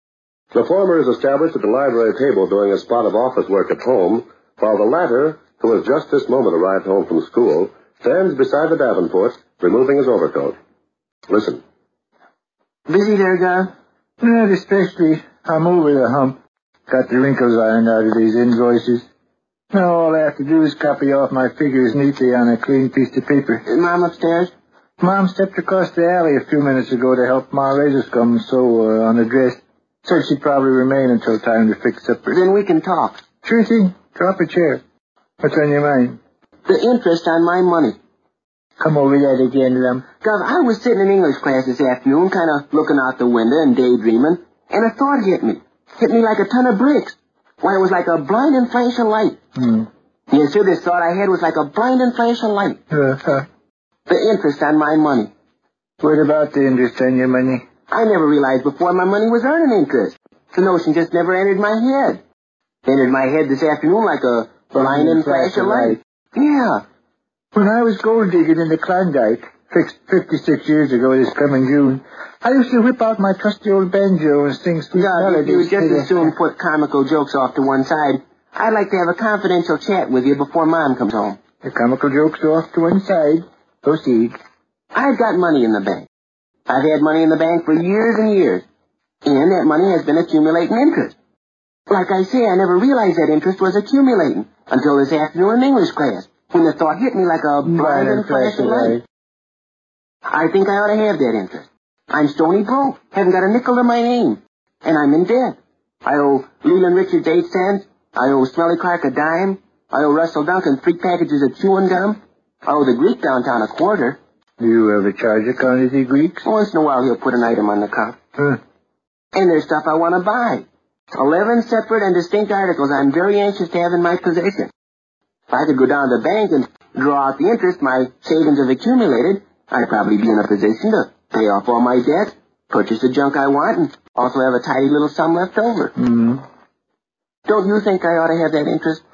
The former is established at the library table doing a spot of office work at home, while the latter, who has just this moment arrived home from school, stands beside the Davenport, removing his overcoat. Listen. Busy there, guy? Not especially. I'm over the hump. Got the wrinkles ironed out of these invoices. Now all I have to do is copy off my figures neatly on a clean piece of paper. Is Mom upstairs? Mom stepped across the alley a few minutes ago to help Ma razor scum so uh, on the dress. Said she'd probably remain until time to fix supper. Then we can talk. Sure thing. Drop a chair. What's on your mind? The interest on my money. Come over that again, Lum. Gov, I was sitting in English class this afternoon, kind of looking out the window and daydreaming, and a thought hit me. Hit me like a ton of bricks. Why, it was like a blinding flash of light. Hmm. Yes, sir, this thought I had was like a blinding flash of light. Uh, huh. The interest on my money. What about the interest on your money? I never realized before my money was earning interest. The notion just never entered my head. Entered my head this afternoon like a blinding flash of light. Yeah. When I was gold digging in the Klondike, fixed 56 years ago this coming June, I used to whip out my trusty old banjo and sing sweet God, if melodies. you would just to the- as soon put comical jokes off to one side, I'd like to have a confidential chat with you before Mom comes home. The comical jokes off to one side. Proceed. I've got money in the bank. I've had money in the bank for years and years. And that money has been accumulating interest. Like I say, I never realized that interest was accumulating until this afternoon in English class, when the thought hit me like a blinding flash of light. I think I ought to have that interest. I'm stony broke, haven't got a nickel to my name, and I'm in debt. I owe Leland Richards eight cents. I owe Smelly Clark a dime. I owe Russell Duncan three packages of chewing gum. I owe the Greek downtown a quarter. Do you ever charge a quantity, Greeks? Once in a while he'll put an item on the cup. Huh. And there's stuff I want to buy. Eleven separate and distinct articles I'm very anxious to have in my possession. If I could go down to the bank and draw out the interest my savings have accumulated, I'd probably be in a position to pay off all my debt, purchase the junk I want, and also have a tidy little sum left over. Hmm. Don't you think I ought to have that interest?